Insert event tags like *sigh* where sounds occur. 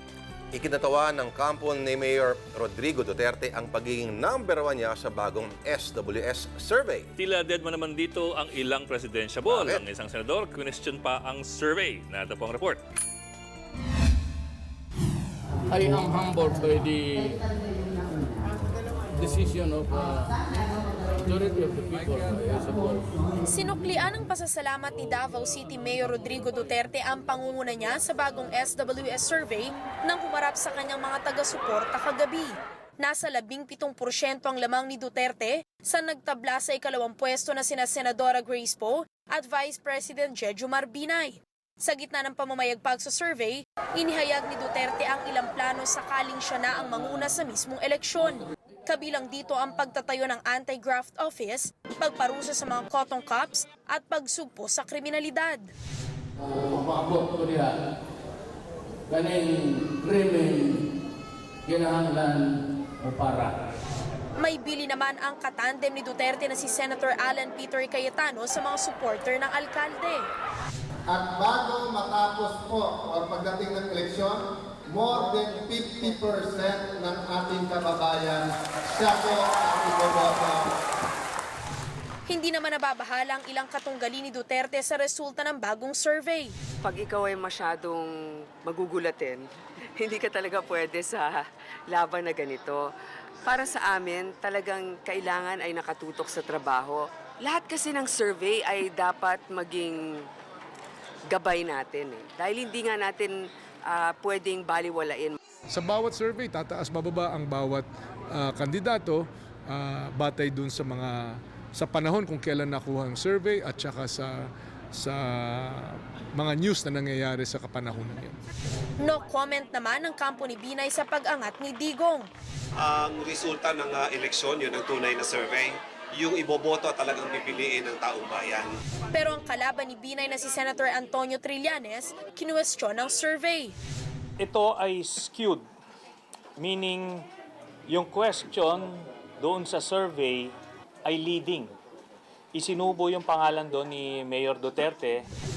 ikinatawa ng kampo ni Mayor Rodrigo Duterte ang pagiging number one niya sa bagong SWS survey. Tila dead man naman dito ang ilang. Bakit? Ang isang senador, question pa ang survey. Narito po ang report. I am humbled by the decision of uh, majority of the people I support. Sinuklian ng pasasalamat ni Davao City Mayor Rodrigo Duterte ang pangunguna niya sa bagong SWS survey nang humarap sa kanyang mga taga-suporta kagabi. Nasa 17% ang lamang ni Duterte sa nagtabla sa ikalawang pwesto na sina Senadora Grace Poe at Vice President Jejo Marbinay. Sa gitna ng pamamayagpag sa survey, inihayag ni Duterte ang ilang plano sakaling siya na ang manguna sa mismong eleksyon. Kabilang dito ang pagtatayo ng anti-graft office, pagparusa sa mga cotton cups at pagsugpo sa kriminalidad. Mapabot ko niya kaning krimen kinahanglan o para. May bili naman ang katandem ni Duterte na si Senator Alan Peter Cayetano sa mga supporter ng alkalde. At bago matapos po o pagdating ng eleksyon, more than 50% ng ating kababayan siya po ang iboboto. Hindi naman nababahala ang ilang katunggali ni Duterte sa resulta ng bagong survey. pag ikaw ay masyadong magugulatin, *laughs* hindi ka talaga pwede sa laban na ganito. Para sa amin, talagang kailangan ay nakatutok sa trabaho. Lahat kasi ng survey ay dapat maging gabay natin. Eh. Dahil hindi nga natin ah, pwedeng baliwalain. Sa bawat survey, tataas bababa ang bawat ah, kandidato ah, batay dun sa mga sa panahon kung kailan nakuha ang survey at saka sa sa mga news na nangyayari sa kapanahonan yun. No comment naman ng kampo ni Binay sa pag-angat ni Digong. ang resulta ng ah, eleksyon, yun ang tunay na survey. Yung iboboto talagang pipiliin ng taong bayan. Pero ang kalaban ni Binay na si Senator Antonio Trillanes, kinuwestiyon ang survey. ito ay skewed. Meaning, yung question doon sa survey ay leading. Isinubo yung pangalan doon ni Mayor Duterte